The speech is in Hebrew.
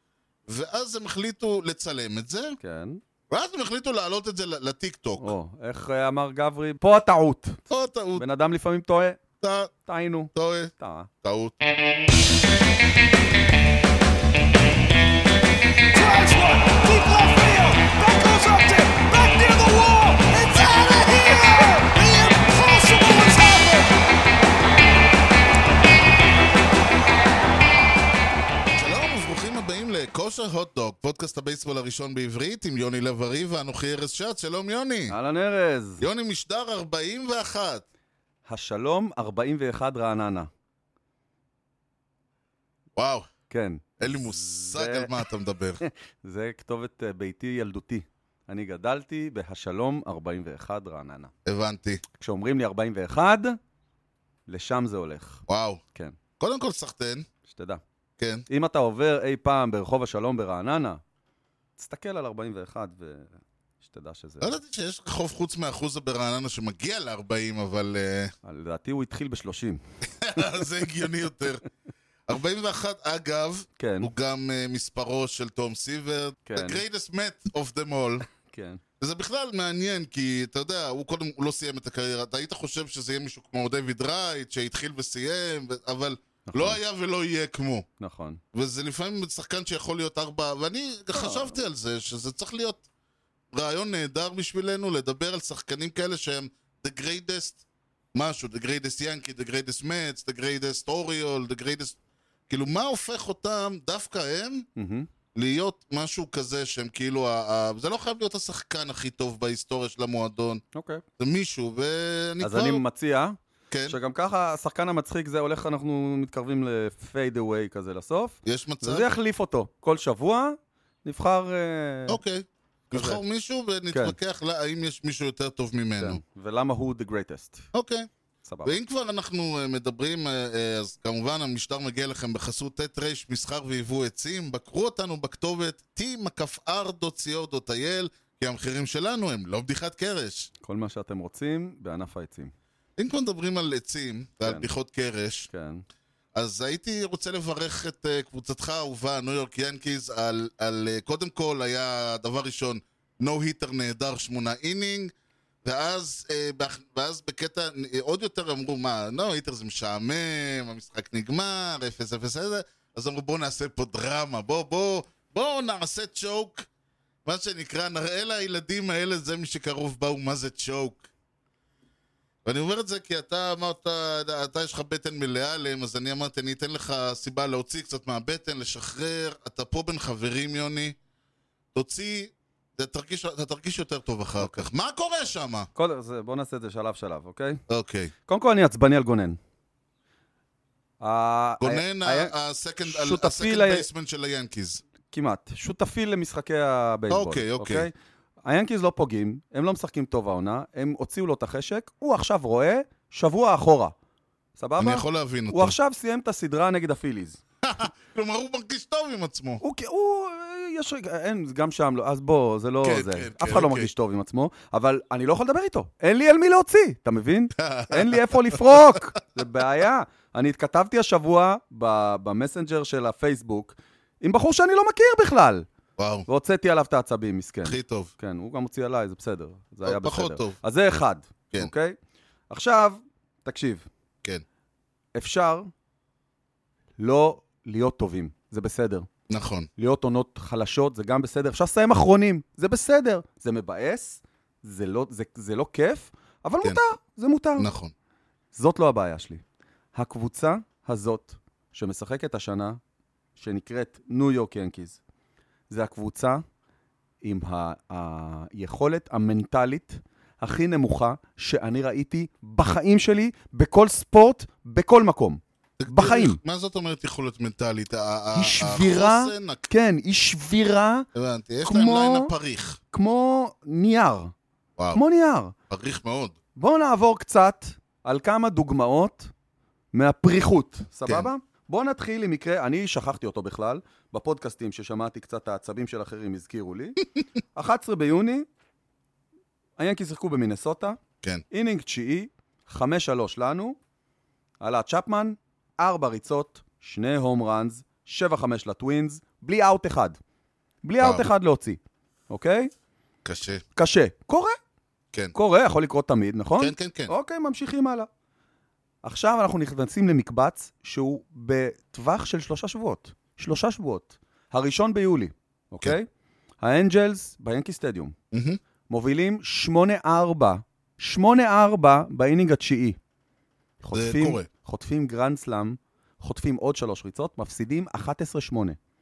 ואז הם החליטו לצלם את זה, כן. ואז הם החליטו להעלות את זה ל- לטיקטוק. או, איך אה, אמר גברי? פה הטעות. או טעות, בן אדם לפעמים טועה, טע- טעינו. טועה, טעה. טעות. drives one, deep left field. That goes up to back near the wall. It's out of here. The impossible has happened. שלום וברוכים הבאים לכושר הוטדוג, פודקאסט הבייסבול הראשון בעברית עם יוני לב-ארי ואנוכי ארז שץ, שלום יוני. אהלן ארז. יוני משדר 41. השלום 41 רעננה. וואו, כן, אין לי מושג זה- על מה אתה מדבר. זה כתובת אה, ביתי ילדותי. אני גדלתי בהשלום 41 רעננה. הבנתי, כשאומרים לי 41, לשם זה הולך. וואו. כן, קודם כל סחטיין, שתדע. כן. אם אתה עובר אי פעם ברחוב השלום ברעננה, תסתכל על 41 ושתדע שזה... לא ידעתי שיש רחוב חוץ מאחוזה ברעננה שמגיע ל-40, אבל אה, לדעתי הוא התחיל ב-30. זה הגיוני יותר. 41, אגב, כן, הוא גם אה, מספרו של תום סיבר, כן. The greatest מת of them all. כן. וזה בכלל מעניין, כי אתה יודע, הוא קודם, הוא לא סיים את הקריירה. אתה היית חושב שזה יהיה מישהו כמו דיוויד רייט, שהתחיל וסיים, ו- אבל נכון, לא היה ולא יהיה כמו. נכון. וזה לפעמים שחקן שיכול להיות ארבע, ואני אה. חשבתי על זה, שזה צריך להיות רעיון נהדר בשבילנו לדבר על שחקנים כאלה שהם the greatest משהו, the greatest yankee, the greatest mets, the greatest oriole, the greatest... כאילו, מה הופך אותם, דווקא הם, מהמם. להיות משהו כזה שהם כאילו... ה- ה- זה לא חייב להיות השחקן הכי טוב בהיסטוריה של המועדון, אוקיי. זה מישהו, ואני אז כבר... אני מציע כן, שגם ככה השחקן המצחיק זה הולך, אנחנו מתקרבים לפייד אווי כזה לסוף. יש מצב? וזה יחליף אותו. כל שבוע נבחר... אה, אוקיי. כזה. נבחר מישהו ונתווכח לה- האם יש מישהו יותר טוב ממנו. כן. ולמה הוא the greatest. אוקיי. סבבה. ואם כבר אנחנו אה, מדברים, אה, אה, אז כמובן המשדר מגיע לכם בחסות ט' ר' מסחר ויבוא עצים. בקרו אותנו בכתובת t.r.co.il, כי המחירים שלנו הם לא בדיחת קרש. כל מה שאתם רוצים בענף העצים. אם כבר מדברים על עצים ועל כן. בדיחות קרש, כן. אז הייתי רוצה לברך את אה, קבוצתך האהובה, ניו יורק ינקיז, על, על אה, קודם כל היה, דבר ראשון, נו היטר נהדר שמונה אינינג, ואז, אה, באח- ואז בקטע אה, עוד יותר אמרו, מה, נו היטר זה משעמם, המשחק נגמר, אפס אפס אפס, אז אמרו בואו נעשה פה דרמה, בואו בואו בואו נעשה צ'וק, מה שנקרא, נראה לילדים האלה, זה מי שקרוב באו, מה זה צ'וק. ואני אומר את זה כי אתה אמרת, אתה יש לך בטן מלאה עליהם, אז אני אמרתי, אני אתן לך סיבה להוציא קצת מהבטן, לשחרר. אתה פה בין חברים, יוני. תוציא, אתה תרגיש, אתה תרגיש יותר טוב אחר אוקיי. כך. מה קורה שם? כל זה, בואו נעשה את זה שלב שלב, אוקיי? אוקיי. קודם כל אני עצבני על גונן. אה, ה- גונן, ה- ה- הסקנד שותפי ל- בייסמן של היאנקיז. כמעט. שותפי למשחקי הבייסבול. אוקיי, אוקיי. היאנקיז לא פוגעים, הם לא משחקים טוב העונה, הם הוציאו לו את החשק, הוא עכשיו רואה שבוע אחורה. סבבה? אני יכול להבין הוא אותו. עכשיו סיים את הסדרה נגד הפיליז. כלומר, הוא מרגיש טוב עם עצמו. הוא, כ- הוא, יש רגע, אין, גם שם לא, אז בוא, זה לא כן, זה. כן, אף כן, אחד לא אוקיי. מרגיש טוב עם עצמו, אבל אני לא יכול לדבר איתו. אין לי אל מי להוציא, אתה מבין? אין לי איפה לפרוק, זה בעיה. אני התכתבתי השבוע ב- במסנג'ר של הפייסבוק עם בחור שאני לא מכיר בכלל, וואו, והוצאתי עליו את העצבים, מסכן. הכי טוב. כן, הוא גם הוציא עליי, זה בסדר. זה טוב, היה בסדר. פחות טוב. אז זה אחד, כן. אוקיי? עכשיו, תקשיב. כן. אפשר לא להיות טובים, זה בסדר. נכון. להיות עונות חלשות, זה גם בסדר. אפשר לסיים אחרונים, זה בסדר. זה מבאס, זה לא, זה, זה לא כיף, אבל כן. מותר, זה מותר. נכון. זאת לא הבעיה שלי. הקבוצה הזאת, שמשחקת השנה, שנקראת ניו יורק ינקיז, זה הקבוצה עם ה- היכולת המנטלית הכי נמוכה שאני ראיתי בחיים שלי, בכל ספורט, בכל מקום. בחיים. מה זאת אומרת יכולת מנטלית? ה- ה- היא שבירה. החוסן, הכ- כן, היא שבירה הבנתי, יש להם כמו- ליין הפריך. כמו נייר. וואו, כמו נייר. פריך מאוד. בואו נעבור קצת על כמה דוגמאות מהפריחות, סבבה? כן. בואו נתחיל עם מקרה, אני שכחתי אותו בכלל, בפודקאסטים ששמעתי קצת העצבים של אחרים הזכירו לי. 11 ביוני, היאנקיז שיחקו במינסוטה. כן. אינינג תשיעי, 5-3 לנו, עלה צ'פמן, ארבע ריצות, שני הום ראנס, שבע חמש לטווינס, בלי אאוט אחד. בלי אאוט וואו. אחד להוציא, אוקיי? קשה, קשה. קורה, כן. קורה, יכול לקרות תמיד, נכון? כן, כן, כן. אוקיי, ממשיכים הלאה. עכשיו אנחנו נכנסים למקבץ שהוא בטווח של שלושה שבועות. שלושה שבועות. הראשון ביולי, אוקיי? כן. האנג'לס ביאנקי סטדיום. מהמם. מובילים 8-4, 8-4 באינינג התשיעי. חוטפים, קורה. חוטפים גרנד סלאם, חוטפים עוד שלוש ריצות, מפסידים 11-8.